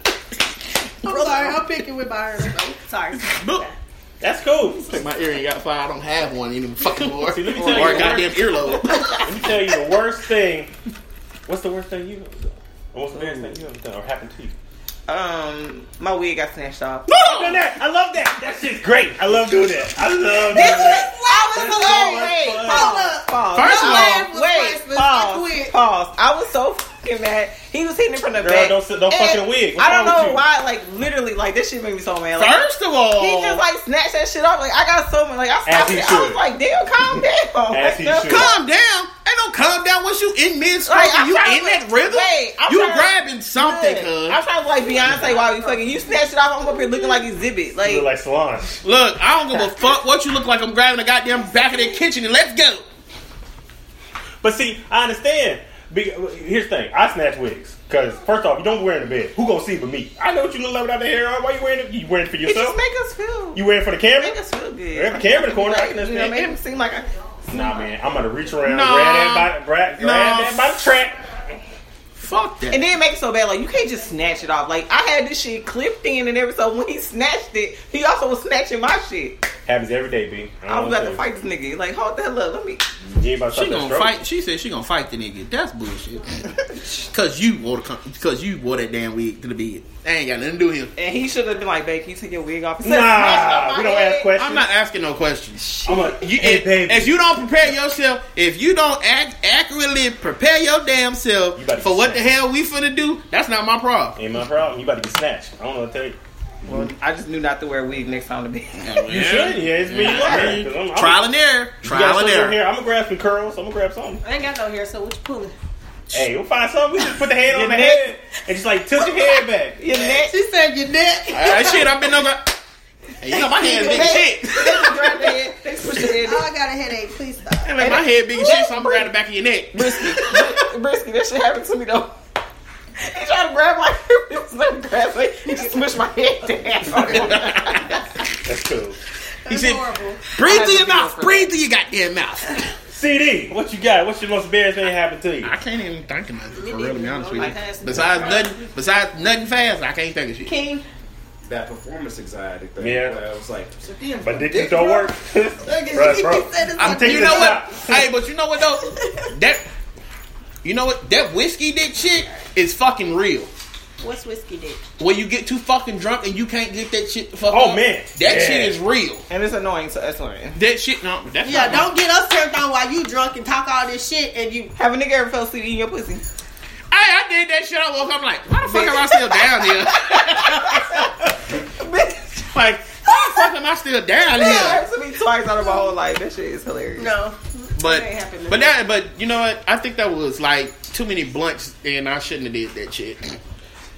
I'm sorry. I'm picking with my herb. Sorry. Look, That's cool. my earring got fire. I don't have one anymore. Fucking more. See, let me or tell you the a goddamn earlobe. Let me tell you the worst thing. What's the worst thing you ever done? Or what's the best thing you ever done or happened to you? Um, my wig got snatched off. I've done that. I love that. That shit's great. I love doing that. I love doing that. I so much fun. Hold up. Pause. First of Your all, laugh was wait, priceless. I pause, quit. pause. I was so fucking mad. He was hitting it from the Girl, back. don't sit- don't and fucking wig. What's I don't wrong with know you? why. Like literally, like this shit made me so mad. Like, First of all, he just like snatched that shit off. Like I got so mad. Like I As stopped he it. I should. was like, damn, calm down. As he Like, should. calm down. Ain't no calm down once you in mid stroke Like, I'm and you trying in to- that rhythm. wait, I'm you trying to- grabbing something, cuz. I'm trying to like Beyonce while we fucking. You snatched it off. I'm up here looking like exhibit. Like, You look like Solange. Look, I don't give a fuck what you look like. I'm grabbing the goddamn back of the kitchen and let's go. But see, I understand. Be- here's the thing. I snatch wigs because first off, you don't wear it in the bed. Who gonna see but me? I know what you look like without the hair on. Why you wearing it? You wearing it for it yourself? just make us feel. you wearing it for the camera? make us feel good. Grab a camera in the corner, I can You know, understand. make him seem like I. Nah, man. I'm gonna reach around, Nah. grab that by, grab, grab Nah. that by the track, Fuck that. And then make it so bad, like you can't just snatch it off. Like I had this shit clipped in and everything. So when he snatched it, he also was snatching my shit. Happens every day, B. don't I was know about to what fight this nigga. Like hold the hell up, let me. to tell You You ain't about to she stop that gonna stroke. fight. She said she gonna fight the nigga. That's bullshit. Cause you wore the con- cause you wore that damn wig to the bed. I ain't got nothing to do with him. And he should have been like, "Babe, can you take your wig off?" Nah, we don't ask questions. I'm not asking no questions. I'm a, You, hey, if, baby. if you don't prepare yourself, if you don't act accurately prepare your damn self You better for be what the snatched. hell we finna do, that's not my problem. ain't my problem. You about to get snatched. I don't know what to tell you. Well, I just knew not to wear a wig next time to bed. You should. Yeah, it's me. You are. 'Cause I'm- I'm- Trial and error. You got Trial and some over error. Here. I'm gonna grab some curls. I'm gonna grab something. I ain't got no hair, so what you pulling? Hey, we'll find something. We just put the head on Your the neck. head and just like tilt your head back. Your neck. She said your neck. All right, shit, I've been over. Hey, you know my hands big as shit. Drop dead. They push the head Oh, I got a headache. Please stop. Hey, man, my head big as shit, so I'm around the back of your neck. Brisky. Brisky, that shit happened to me though. He tried to grab my hair, it was not grabbing. He just pushed my head down. That's cool. That's said- horrible. Breathe through a your video mouth. for Breathe through your goddamn mouth. CD, what you got? What's your most embarrassing thing that happened to you? I can't even think of nothing for real. To be honest with Like, that's- you, besides nothing, besides nothing fast, I can't think of shit. King, That performance anxiety thing. Yeah. where I was like, My dick just don't work. Bruh, bro. said it's I'm like- taking You know the what? shot. Hey, but you know what though? That you know what? That whiskey dick shit is fucking real. What's whiskey dick? Where you get too fucking drunk and you can't get that shit. the Fuck Oh, up. man. that Yeah. shit is real. and it's annoying to us women. That shit, no, that's Yeah, not my- don't get us turned on while you drunk and talk all this shit and you. Have a nigga ever felt CD in your pussy? Hey, I did that shit. I woke up I'm like, why the fuck am I still down here? like, why the fuck am I still down That here? happened to me twice out of my whole life. That shit is hilarious. No. But ain't happening. but that but you know what? I think that was like too many blunts, and I shouldn't have did that shit.